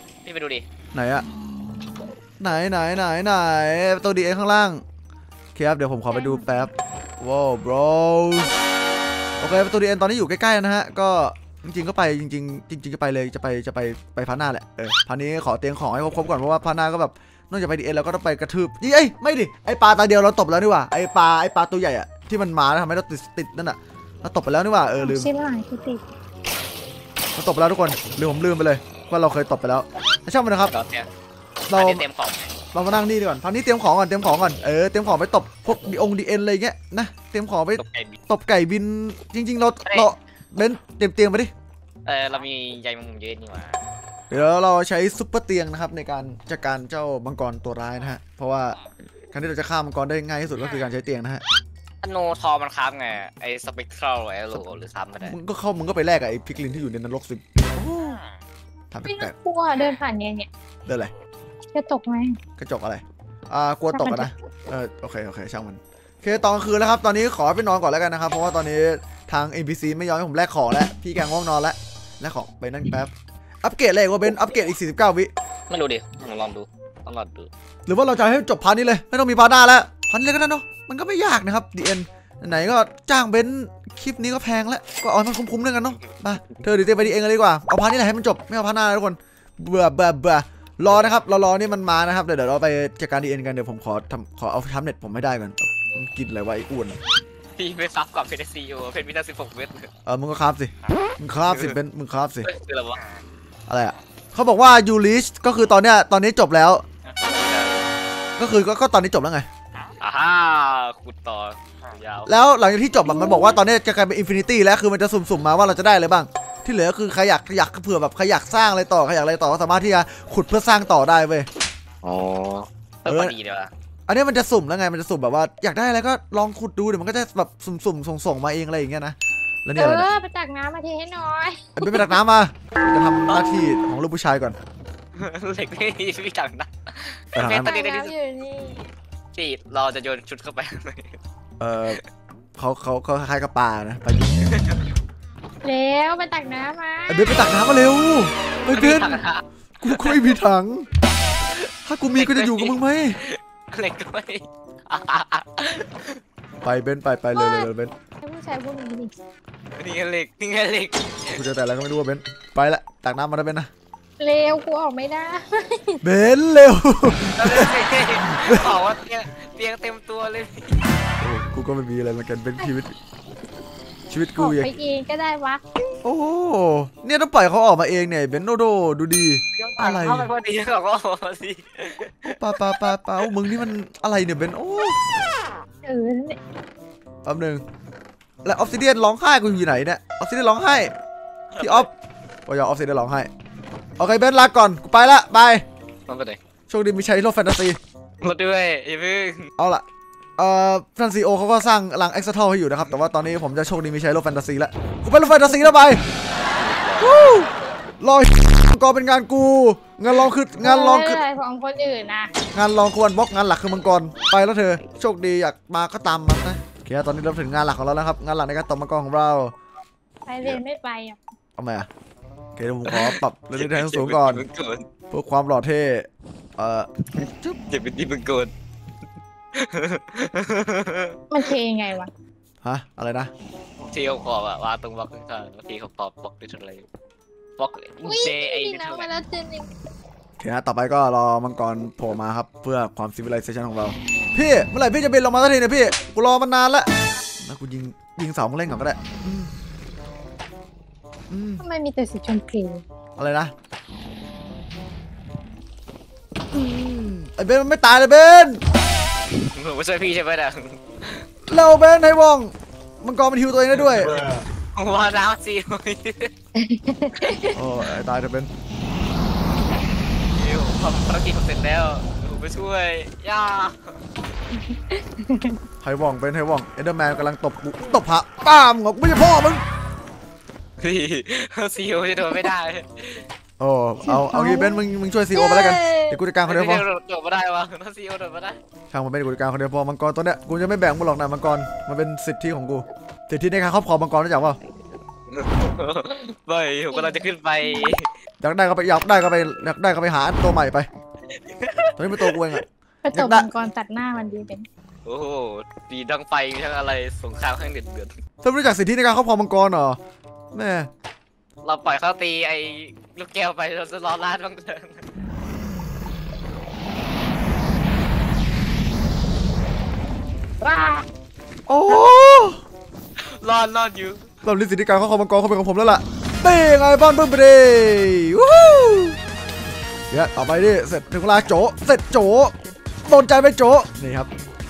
พี่ไปดูดิไหนอะไหนไหนไหนไหนประตูดีเอ็นข้างล่างโอเคครับเดี๋ยวผมขอไปดูแป๊บว้าว bro โอเคประตูดีเอ็นตอนนี้อยู่ใกล้ๆนะฮะก็จริงๆก็ไปจริง ๆ จริงๆจะไปเลยจะไปจะไปไปพาร์ทหน้าแหละเออพาร์ทนี้ขอเตียงของให้ครบๆก่อนเพราะว่าพาร์ทหน้าก็แบบนอกจากไปดีเอ็นเราก็ต้องไปกระทืบนี่เอ้ยไม่ดิไอปลาตาเดียวเราตบแล้วนี่หว่าไอปลาไอปลาตัวใหญ่อะที่มันมาแล้วทำให้เราติดติดนั่นอะเราตบไปแล้วนี่หว่าเออลืมชิลายคือติด เราตบไปแล้วทุกคนลืมผมลืมไปเลยว่าเราเคยตบไปแล้วแต่ช่างมันนะครับ เราเนี่ยเราอันนี้เต็มของเรามานั่งนี่ดีก่อนทางนี้เตรียมของก่อนเตรียมของก่อนเออเตรียมของไปตบพวกดีองดีเอ็นอะไรเงี้ยนะเตรียมของไปตกใจบินตบไก่บินจริง ๆ เราเราเบนซ์เตรียมเตียงไปดิเออเรามีใยแมงมุมเยอะนี่หว่าเดี๋ยวเราใช้ซุปเปอร์เตียงนะครับในการจัดการเจ้ามังกรตัวร้ายนะฮะเพราะว่าการที่เราจะฆ่ามังกรได้ง่ายที่สุดก็คือการใช้เตียงนะฮะอัน โนทอมันค้ำไง ไอ้สเปกทรัลไอ้โลหรือค้ำไม่ได้มึงก็เข้ามึงก็ไปแลกกับไอ้พิกลินที่อยู่ในนรกสิทำไม่แปลน่ากกลัวเดินผ่านเนี่ยเนี่ยๆเดินอะไรจะตกไหมกระจกอะไร อ่ากลัวตกอะนะ เออโอเคโอเคช่างมันโอเคตอนกลางคืนแล้วครับ ตอนนี้ขอไปนอนก่อนแล้วกันนะครับ เพราะว่าตอนนี้ทาง NPC ไม่ยอมให้ผมแลกของแล้ว พี่แกง่วงนอนแล้วแลกของไปนั่งแป๊บ อัปเกรดอะไรอีกว่าเบนอัปเกรดอีก 49 วิ ไม่รู้ดิลองลองดูต้องลองดูหรือว่าเราจะให้จบพาร์ทนี้เลย ไม่ต้องมีพาร์ทหน้าแล้วพาร์ทนี้เลยก็ได้เนาะ มันก็ไม่ยากนะครับดีเอ็นไหนๆก็จ้างเบนซ์คลิปนี้ก็แพงแล้ว ก็เอาให้มันคุ้มๆด้วยกันเนาะมาเธอเดี๋ยวเตรียมไปดีเอ็นกันดีกว่า เอาพาร์ทนี้แหละให้มันจบ ไม่เอาพาร์ทหน้าแล้วทุกคน เบื่อเบื่อเบื่อรอนะครับรอรอนี่มันมานะครับ เดี๋ยวเดี๋ยวเราไปจัดการดีเอ็นกัน เดี๋ยวผมขอทำขอเอาทำเน็ตผมให้ได้ก่อนมันกินอะไรวะไอ้อ้วนพี่ไปซับกับเพนซีโอเพนวินาสิบหกเมตรเออ มึงก็คราฟสิ มึงคราฟสิเบนซ์มึงคราฟสิเฮ้ยคืออะไรวะอะไรอะเขาบอกว่ายูริชก็คือตอนเนี้ยตอนนี้จบแล้ว ก็คือก็ก็ตอนนี้จบแล้วไง อ่าฮ่าขุดต่อยาวแล้วหลังจากที่จบอะมันบอกว่าตอนนี้จะกลายเป็นอินฟินิตี้แล้วคือมันจะสุ่มๆมาว่าเราจะได้อะไรบ้าง ที่เหลือคือใครอยากอยากเผื่อแบบใครอยากสร้างอะไรต่อใครอยากอะไรต่อก็สามารถที่จะขุดเพื่อสร้างต่อได้เว้ยอ๋อเออพอดีเดี๋ยวอะอันนี้มันจะสุ่มแล้วไงมันจะสุ่มแบบว่าอยากได้อะไรก็ลองขุดดูเดี๋ยวมันก็จะแบบสุ่มๆส่งๆมาเองอะไรอย่างเงี้ยนะแล้วเอเนี่ยอะไรเนี่ยอไปตักน้ำมาเทให้หน่อยไอ้เบนไปตักน้ำมาจะทำหน้าที่ของลูกผู้ชายก่อนเหล็กไม่มีพี่จังนะไปทางนั้นประเด็นในที่น้ำสุดอยู่นี่ พี่เราจะโยนชุดเข้าไปเออเขาเขาเขาคล้ายๆกับปลานะไปดิเร็วไปตักน้ำมาไอ้เบนไปตักน้ำมาเร็วไอ้เบนกูก็ไม่มีถัง ถ้ากูมีก็จะอยู่กับมึงไหมเหล็กด้วยไปเบนไปไปเลยเลยเลยเบนให้ผู้ชายพูดอย่างนี้ดินี่ไงเหล็กนี่ไงเหล็กกูเจอแต่อะไรก็ไม่รู้ว่าเบนไปละตักน้ำมาได้เบนนะ เร็วกูออกไม่ได้ เบนเร็วบอกว่าเตียงเตียงเต็มตัวเลย โอ้กูก็ไม่มีอะไรเหมือนกันเป็นชีวิต ชีวิตอกูอกอย่างไปเองก็ได้วะ โอ้โหเนี่ยต้องปล่อยเขาออกมาเองเนี่ยเบนโนโดดูดีอะไรเข้าไปพอดีเขาก็พอดีปาปาปาปามึงนี่มันอะไรเนี่ยเบนโอ้เออนั่นแหละแป๊บหนึงแล้วออฟซิเดียนร้องไห้กูอยู่ไหนเนี่ยออฟซิเดียนร้องไห้พี่ออฟโอ้ยออฟซิเดียนร้องไห้ โอเคเบนลาก่อนกูไปละบายมันไปไหนโชคดีมีใช้โลกแฟนตาซีรถด้วยอย่าเพิ่งเอาล่ะเอ่อแฟนซีโอเขาก็สร้างรังเอ็กซ์เทลให้อยู่นะครับ แต่ว่าตอนนี้ผมจะโชคดีมีใช้โลกแฟนตาซีแล้วกูเป็นโลกแฟนตาซีแล้วไปวู้รอยมังกรเป็นงานกู งานรองคืองานรองคือเอะไรของคนอื่นนะงานรองควรบล็อกงานหลักคือมังกรไปแล้วเธอ โชคดีอยากมาก็ตามมานะโอเคตอนนี้เราถึงงานหลักของเราแล้วครับ งานหลักในการตบมังกรของเราไปเรียนไม่ไปอะเอาไหมอะโอ เคเดี๋ยวผมขอปรับเรื่องที่สูงก่อนเพื่อความหล่อเท่เอ่อเจ็บเป็นที่มึงโกนมันเทยังไงวะฮะอะไรนะที่เขาขอบอะวางตรงบล็อกข้างๆที่เขาขอบบล็อกด้วยอะไรบล็อกอุ้ยเจไอดีนะมาแล้วเจนหนึ่งโอเคฮะต่อไปก็รอมังกรโผล่มาครับ เพื่อความซิวิลิเซชันของเรา พี่ เมื่อไหร่พี่จะบินลงมาสักทีเนี่ยพี่ กูรอมานานแล้วนะกูยิงยิงเสามึงเล่นก่อนก็ได้ อืมอืมทำไมมีแต่สีชมพูอะไรนะอืมไอ้เบนมันไม่ตายเลยเบนมึงไม่ช่วยพี่ใช่ไหมเนี่ยเราเบนให้ว่อง มังกรมันฮิวตัวเองได้ด้วย ว่าน้ำซีโอ้ยตายเถอะเบนฮิวทำภารกิจผมเสร็จแล้วผมไปช่วยย่าให้ว่องเบนให้ว่องเอเดอร์แมนกำลังตบกูตบพระป้ามงอกไม่ใช่พ่อมึง พี่ซีโอจะโดนไม่ได้โอ้เอาเอางี้เบนซ์มึงมึงช่วยซีโอไปแล้วกันเดี๋ยวกูจัดการคนเดียวพอโดดมาได้วะถ้าซีโอโดดมาได้ช่างมันเป็นกูจัดการคนเดียวพอมังกรตัวเนี้ยกูจะไม่แบ่งมึงหรอกนะมังกรมันเป็นสิทธิของกูสิทธิในการครอบครองมังกรรู้จักเปล่าไม่ผมกำลังจะขึ้นไปอยากได้ก็ไปอยากได้ก็ไปอยากได้ก็ไปหาตัวใหม่ไปตอนนี้เป็นตัวกูเองอะไปตบมังกรตัดหน้ามันดีเป็นโอ้โหมีทั้งไฟมีทั้งอะไรสงครามข้างเดือดเดือดเธอไม่รู้จักสิทธิในการครอบครองมังกรเหรอ แม่เราปล่อยเขาตีไอ้ลูกแก้วไปเราจะรอร้านบ้างเถอะโอ้รอดรอดอยู่เราลิสิทธิการครอบครองมังกรเขาเป็นของผมแล้วล่ะเป้ไงบ้านเบิ้มไปดิวู้ฮู้เดี๋ยวต่อไปดิเสร็จถึงเวลาโจะเสร็จโจะโดนใจไปโจะนี่ครับ